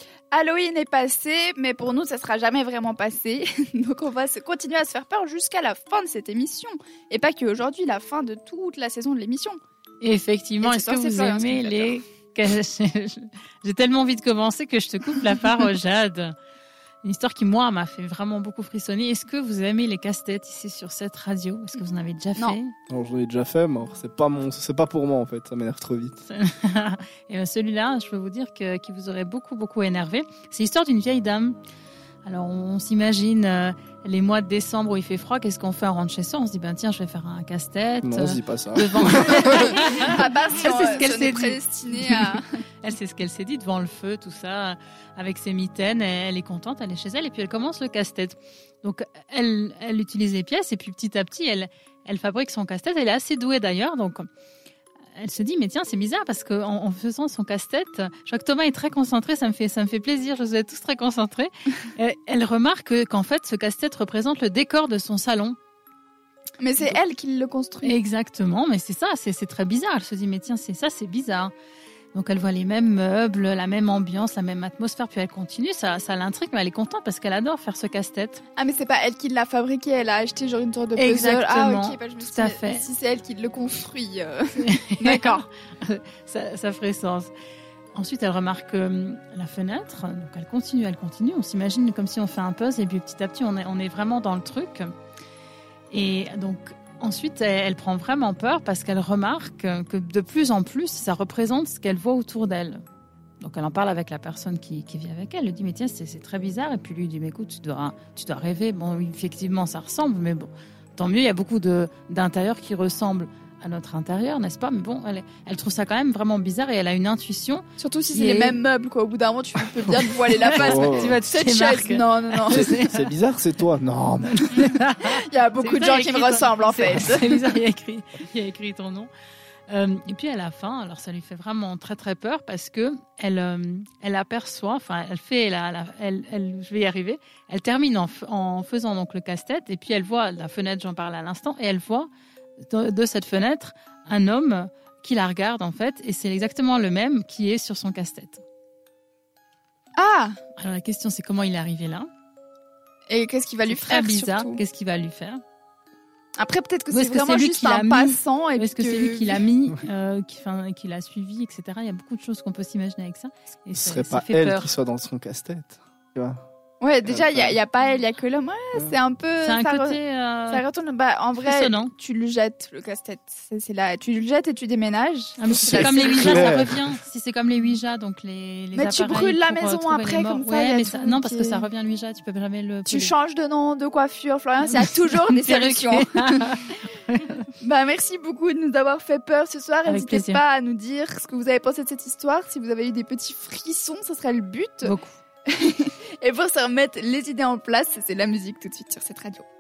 Halloween est passé, mais pour nous, ça sera jamais vraiment passé. Donc, on va se- continuer à se faire peur jusqu'à la fin de cette émission. Et pas qu'aujourd'hui, la fin de toute la saison de l'émission. Effectivement, Et est-ce tu que penses vous pas, hein, ce aimez que les... J'ai tellement envie de commencer que je te coupe la parole, Jade. Une histoire qui, moi, m'a fait vraiment beaucoup frissonner. Est-ce que vous aimez les casse-têtes ici sur cette radio Est-ce que vous en avez déjà Non. fait Non, j'en ai déjà fait, mais alors, c'est pas mon, c'est pas pour moi en fait. Ça m'énerve trop vite. Et ben, celui-là, je peux vous dire que, qui vous aurait beaucoup, beaucoup énervé. C'est l'histoire d'une vieille dame. Alors, on, s'imagine euh, les mois de décembre où il fait froid. Qu'est-ce qu'on fait On rentre chez soi. On se dit, ben tiens, je vais faire un casse-tête. Non, on se dit pas ça. euh, devant... Ah bah, si Elle on, sait ce si qu'elle on s'est est dit. prédestiné à... Elle, c'est ce qu'elle s'est dit devant le feu, tout ça, euh, avec ses mitaines. Et elle est contente, elle est chez elle, et puis elle commence le casse-tête. Donc, elle, elle utilise les pièces, et puis petit à petit, elle, elle fabrique son casse-tête. Elle est assez douée d'ailleurs, donc elle se dit mais tiens, c'est bizarre parce que en, en faisant son casse-tête, je vois que Thomas est très concentré, ça me fait, ça me fait plaisir. Je vous ai tous très concentrés. elle, elle remarque que- qu'en fait, ce casse-tête représente le décor de son salon. Mais c'est elle qui le construit. Exactement, mais c'est ça, c'est c'est très bizarre. Elle se dit, mais tiens, c'est ça, c'est bizarre. Donc elle voit les mêmes meubles, la même ambiance, la même atmosphère, puis elle continue, ça, ça l'intrigue, mais elle est contente parce qu'elle adore faire ce casse-tête. Ah, mais c'est pas elle qui l'a fabriqué, elle a acheté genre une sorte de puzzle. Exactement, Ah, ok, bah, je me suis tout à dit, fait. Si c'est elle qui le construit. euh, D'accord. ça, ça ferait sens. Ensuite, elle remarque euh, la fenêtre, donc elle continue, elle continue. On s'imagine comme si on fait un puzzle, et puis petit à petit, on est, on est vraiment dans le truc. Et donc, ensuite, elle, elle prend vraiment peur parce qu'elle remarque euh, que de plus en plus, ça représente ce qu'elle voit autour d'elle. Donc, elle en parle avec la personne qui, qui vit avec elle. Elle lui dit Mais tiens, c'est c'est très bizarre. Et puis, lui il dit Mais écoute, tu dois, tu dois rêver. Bon, oui, effectivement, ça ressemble, mais bon, tant mieux, il y a beaucoup de- d'intérieurs qui ressemblent à notre intérieur, n'est-ce pas Mais bon, elle, elle trouve ça quand même vraiment bizarre et elle a une intuition. Surtout si c'est Yeah. les mêmes meubles, quoi. Au bout d'un moment, tu peux bien te voiler la face. Oh. Tu vas te Cette chaise, non, non, non. C'est c'est bizarre, c'est toi. Non, mais Il y a beaucoup de gens qui me ressemblent, en fait. C'est bizarre, il y a écrit, il y a écrit ton nom. Euh, et puis à la fin, alors ça lui fait vraiment très très peur parce que elle, euh, elle aperçoit, enfin elle fait, la, la- elle, elle- je vais y arriver, elle termine en, f- en faisant donc le casse-tête et puis elle voit la fenêtre, j'en parle à l'instant, et elle voit de, de cette fenêtre un homme qui la regarde en fait et c'est exactement le même qui est sur son casse-tête. Ah Alors la question c'est comment il est arrivé là Et qu'est-ce qu'il va lui C'est très faire bizarre, surtout qu'est-ce qu'il va lui faire Après, peut-être que Ou est-ce c'est que c'est vraiment lui juste qui l'a un mis passant. et Ou Est-ce que, que- c'est lui qui l'a mis, euh, qui, enfin, qui l'a suivi, etc. Il y a beaucoup de choses qu'on peut s'imaginer avec ça. Et ce ça- serait ça pas fait elle peur. qui soit dans son casse-tête. Tu vois Ouais, déjà, il n'y a, Ouais. il y a pas elle, il n'y a que l'homme. Ouais, Ouais. c'est un peu. C'est un ça, re- côté euh, ça retourne. Bah, en vrai, frissonnant. tu le jettes, le casse-tête. C'est c'est là. Tu le jettes et tu déménages. Ah, mais si c'est c'est comme les Ouija, ça clair. revient. Si c'est comme les Ouija, donc les, les Mais Bah, tu appareils brûles la pour, euh, maison trouver après, les morts. comme ça, Ouais, il y a mais tout Non, qui parce que ça est- revient Ouija, tu peux jamais le... Tu changes de nom, de coiffure, Florian. Il y a toujours des solutions. Bah, merci beaucoup de nous avoir fait peur ce soir. Avec N'hésitez plaisir. pas à nous dire ce que vous avez pensé de cette histoire. Si vous avez eu des petits frissons, ce serait le but. Beaucoup. Et pour se remettre les idées en place, c'est la musique tout de suite sur cette radio.